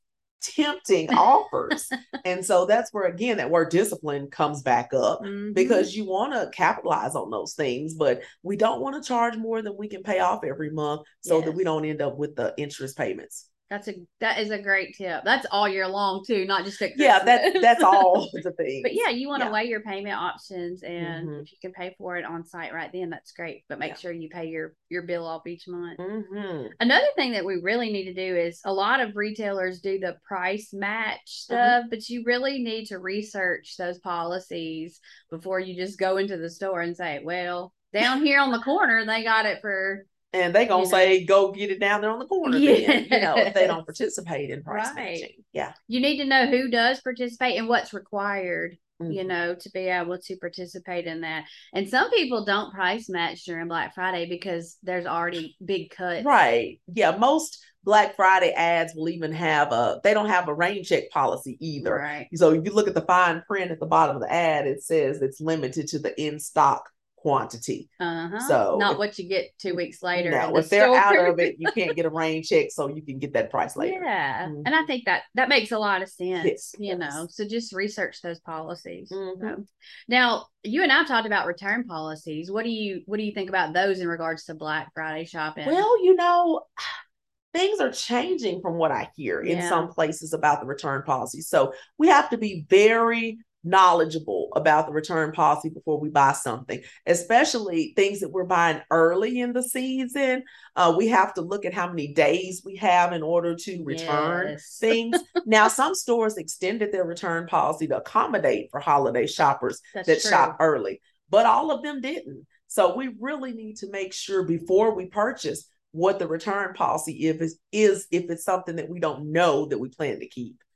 tempting offers. And so that's where again that word discipline comes back up Mhm. because you want to capitalize on those things, but we don't want to charge more than we can pay off every month so that we Yes. don't end up with the interest payments. that's a that is a great tip. That's all year long too, not just at Yeah, that Christmas. that's all the things. But yeah, you want to Yeah. weigh your payment options, and Mhm. if you can pay for it on site right then, that's great. But make Yeah. sure you pay your your bill off each month. Mhm. Another thing that we really need to do is a lot of retailers do the price match Mm-hmm. stuff, but you really need to research those policies before you just go into the store and say, "Well, down here on the corner, they got it for And they gonna You know. say, go get it down there on the corner. then," you know, if they don't Yes. participate in price Right. matching. Yeah. you need to know who does participate and what's required you Mhm. know to be able to participate in that and some people don't price match during black friday because there's already big cuts Right. Yeah. Most Black Friday ads will even have a, they don't have a rain check policy either. right So if you look at the fine print at the bottom of the ad, it says it's limited to the in stock quantity. uh-huh So not if- what you get two weeks later in Now, the if they're out store. of it, you can't get a rain check, so you can get that price later. yeah Mhm. and i think that that makes a lot of sense Yes, you yes. know so just research those policies Mhm. So- now you and i've talked about return policies what do you what do you think about those in regards to black friday shopping Well, you know, things are changing from what I hear in Yeah. some places about the return policy. So we have to be very knowledgeable about the return policy before we buy something, especially things that we're buying early in the season. Uh, we have to look at how many days we have in order to return Yes. things. now, some stores extended their return policy to accommodate for holiday shoppers that's that true. shop early, but all of them didn't. So we really need to make sure before we purchase what the return policy if is, is if it's something that we don't know that we plan to keep.